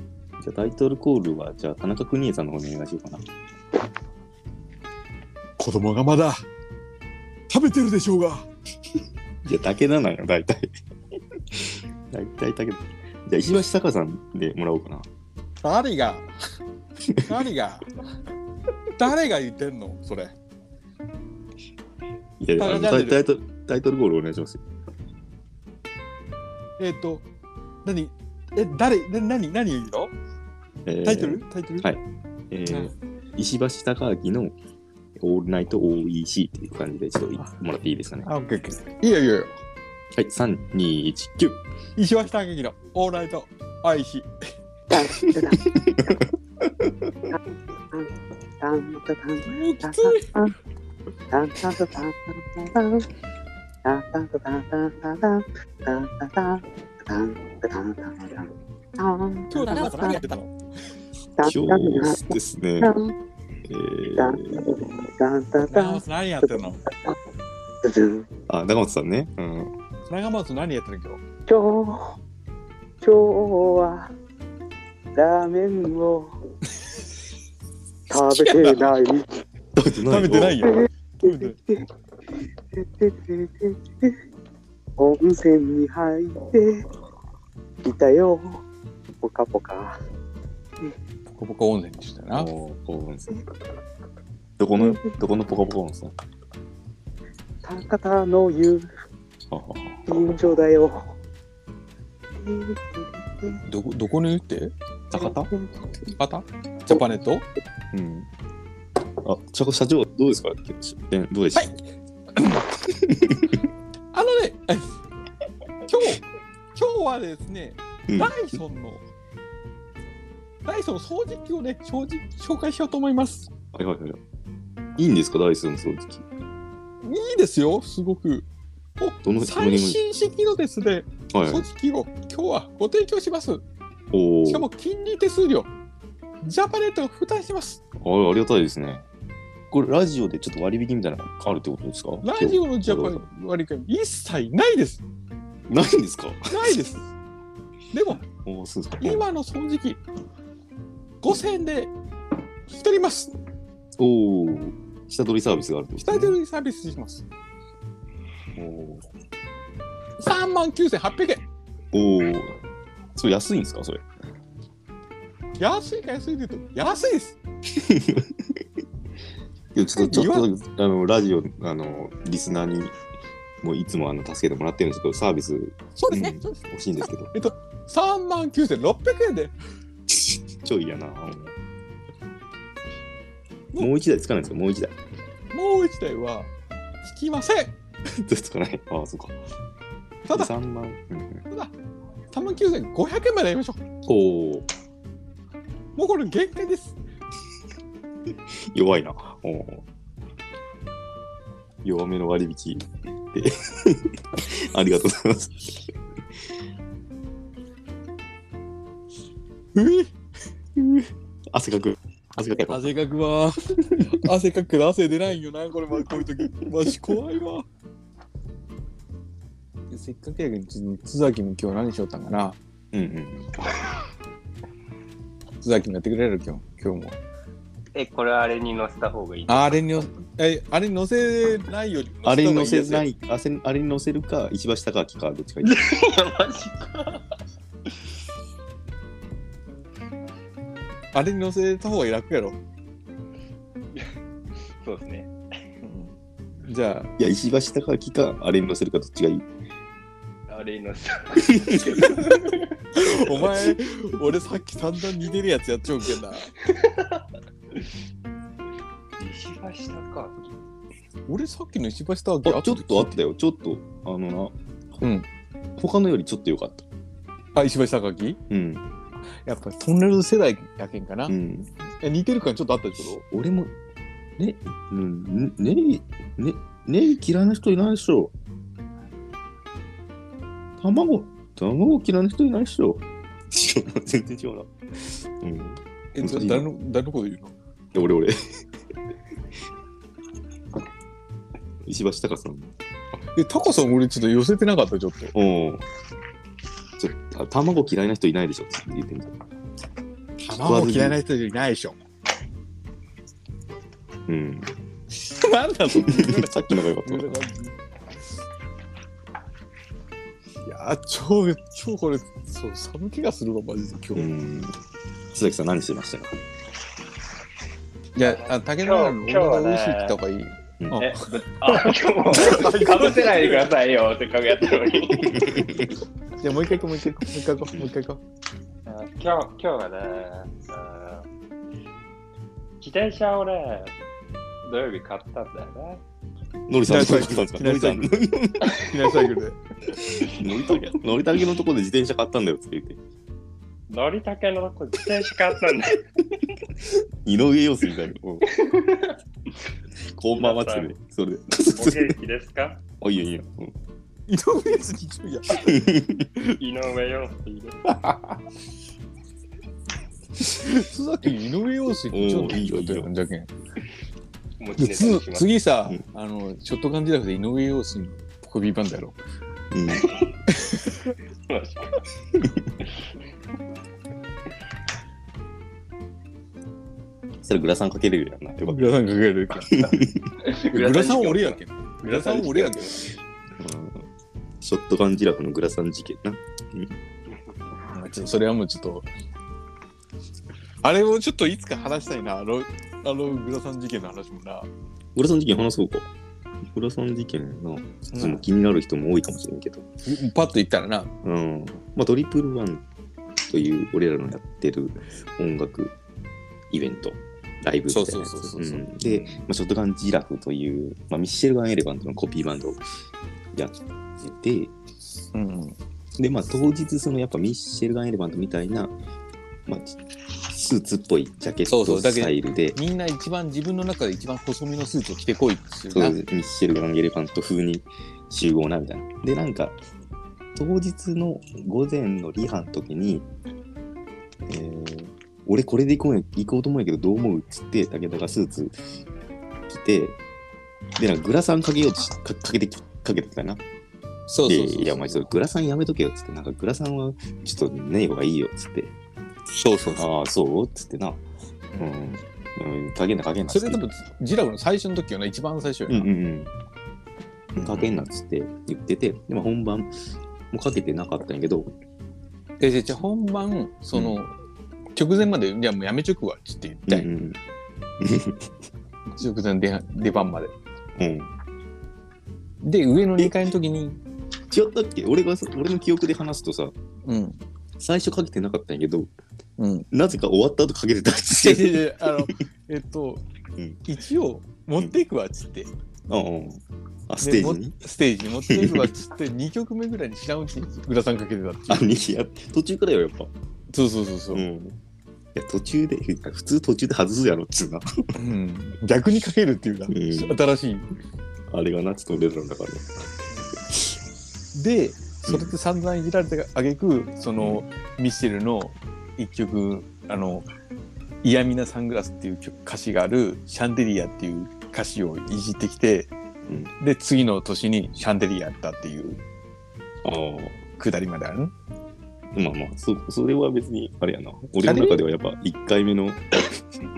じゃあタイトルコールはじゃあ田中邦衛さんの方にお願いしようかな子供がまだ食べてるでしょうが。じゃあ武田なんよ大 体大体武田じゃあ石橋貴さんでもらおうかな誰が誰が誰が言ってんのそれ。いやあのタ田中ジャンイルタイトルタイトルコールお願いしますよえっ、と、何え、誰な何何言うのえータイトルタイトル、はいえーうん石橋貴明の「オールナイト OEC」っていう感じでちょっともらっていいですかねあ、オッケーオッケー。いいよいいよいいよ。はい、3、2、1、9。石橋貴明のオールナイト愛し。今日の朝何やってたの今日ですね、えー、今日の朝何やってんのあ、中本さんね。うん。長松何やってるの今日今日、今日は、ラーメンを食べてない。食 食べてないいよ。食べてない温泉に入って、いたよ。ぽかぽか。ポコポコ温泉でしたよな。おー温泉どこの、どこのポカポカ温泉高田の湯、ああ臨場だよ。どこ、どこに言って高田またジャパネットうん。あ、ちゃこ社長、どうですかえどうでした、はいあのね、 え今日、今日はですね、うんダイソンの、ダイソンの掃除機をね、正直紹介しようと思います。はいはいはい。いいんですかダイソンの掃除機。いいですよ、すごく。どのお最新式のですね、はいは掃い。除機を今日はご提供します。おしかーも金利手数料、ジャパネットが負担します。あれありがたいですね。これラジオでちょっと割引みたいなのあるってことですかラジオのジャパン割り勘一切ないです。今日ないんですかないです。でも、おーそうですか。今の掃除機、5000円で引き取ります。おお下取りサービスがあるってこスとタね、ジオにサービスします。おー3万9800円。おーそれ安いんですかそれ。安いか安いで言うと、安いです。いやちょっと、ちょっとだけ、あの、ラジオ、あの、リスナーに、もういつもあの助けてもらってるんですけど、サービス、そうですね。うんそうです欲しいんですけど、 3万9600円で、ちょいやな。もう一台つかないんですかもう一台。 もう1台は引きません。ずっとつかない。ああ、そうか。ただ、 3万。うんうん3万9500円までやりましょう。おおもうこれ限界です。弱いな。おー弱めの割引で。 ありがとうございます。うぃ汗かく。汗かけば。汗かくわ。汗かくけど汗出ないよな、これ、まこういう時。マジ怖いわ。せっかくやけど、ちょっと津崎も今日何しよったんかな。うんうん。津崎もやってくれる今日、今日も。え、これあれに載せた方がいい。あれにの、え、あれに乗せないより。。あれに乗せないい、あせあれに乗せるか、石橋貴明か、どっちかいい。マジか。あれに乗せた方が楽やろ。 そうですね。じゃいや、石橋貴明か、あれに乗せるか、どっちがいい。あれに載せた。あ、お前、俺さっき散々似てるやつやっちゃうけんな。石橋貴明。俺さっきの石橋とあ、ちょっとあったよ。ちょっと、あのな。うん。他のよりちょっと良かった。あ、石橋貴明うん。やっぱトンネル世代やけんかな。うん。え似てる感ちょっとあったでしょ俺も、ね、うん、ね、ね、ね、ネギ嫌いな人いないでしょ。卵、卵嫌いな人いないでしょ。違うな全然違うな。うん。いえ、うんちょ誰の、誰のこと言うのや、俺、 俺。石橋貴さん。え、タカさん俺ちょっと寄せてなかった、ちょっと。おお。ちょた卵嫌いな人いないでしょって言ってんじゃん。卵嫌いな人いないでしょ。うん。 なんだそのさっきのが良かったな。いやー、超、超これ、そう、寒気がするわ、マジで今 う日。ん。須崎さん何してま したかいや、あ竹田の俺が美味しいって言った方がいい。うんえ、ぶあ、今日、かぶせないでくださいよ。せっかくやってるのに。じゃあもう一回行こう、もう一回行こう、もう一回行こ う、もう一回行こあ今日、今日はね、あ自転車をね、土曜日買ったんだよね。ノリ さん、嫌いノそリさうんですか、ノ嫌リいさ、そうんう。機内サイクルで。乗りたけ、乗りたけのところで自転車買ったんだよって言って。乗りたけのとこ自転車買ったん だよ。井上陽水みたいな。うんこんばんはっつってね。そ れで。お元気ですかあ、いいよいいよ。うん井上陽水、ちょいや。井上陽水です。津崎井上陽水ってちょっとおーいいよいいよじゃけん。持でちネタにつします。次さ、うんあのショットガンじゃなくて井上陽水のコピーバンドやろうん。マジかそれグラサンかけるやんな。よかっグラサンかけるグラサン俺やけん。ググララササンン俺やけん。た。うんショットガンジラフのグラサン事件な。ちょっとそれはもうちょっと。あれをちょっといつか話したいな。あの、あのグラサン事件の話もな。グラサン事件話そうか。グラサン事件の、その気になる人も多いかもしれんけど。パッと言ったらな。うん。まあ、トリプルワンという俺らのやってる音楽イベント、ライブみたいなやつそうそうそうそうそうんで、まあ、ショットガンジラフという、まあ、ミッシェル・ガン・エレバントのコピーバンドをやってて、うん。で、まあ、当日、そのやっぱミッシェル・ガン・エレバントみたいな、まあ、スーツっぽいジャケッそうそトうだけスタイルで、みんな一番自分の中で一番細身のスーツを着てこいっていうそうな。ミッシェル・ガン・エレファント風に集合なみたいな。で、なんか、当日の午前のリハの時に、えー俺これで行こうや行こうと思うんやけど、どう思うっつって、武田がスーツ着て、で、なんかグラサンかけようとしかかけてきかけてきたな。そで、いや、お前、それグラサンやめとけよっつって、なんかグラサンはちょっとねえ方がいいよっつって、そうそうそう。ああ、そうっつってな、うん、うん、かけんなかけんなっつそってれ多分、ジラフの最初の時よな、一番最初ような。んうんうん。かけんなっつって言ってて、でも本番もかけてなかったんやけど、え、じゃあ本番、その、直前まで、いや、もうやめちょくわっつって言ったうんよ、うん直前の出出番まで。うん。で、上の2階の時に、違ったっけ俺がさ、俺の記憶で話すとさ、うん、最初かけてなかったんやけど、うん。なぜか終わった後かけてたっつ違う って。違う違うあの、えっと、うん一応、持っていくわっつって。うんうんあ、ステージにでもステージに持っていくわっつって、2曲 目ぐらいに知らんうちにグラサンかけてたっていあ、う。にや途中からよ、やっぱ。そうそうそうそう。うん。いや、途中で、いや普通途中で外すやろっつうな。うん逆にかけるっていうか、ん新しあれがな、ちょっと俺らの中で。い。で、それで散々いじられてあげく、その、ミッシェルの一曲、あの、嫌味なサングラスっていう曲歌詞がある、シャンデリアっていう歌詞をいじってきて、うで、次の年にシャンデリアやったっていうああ。くだりまであるねまあまあ、そ、それは別に、あれやな。俺の中ではやっぱ1回目の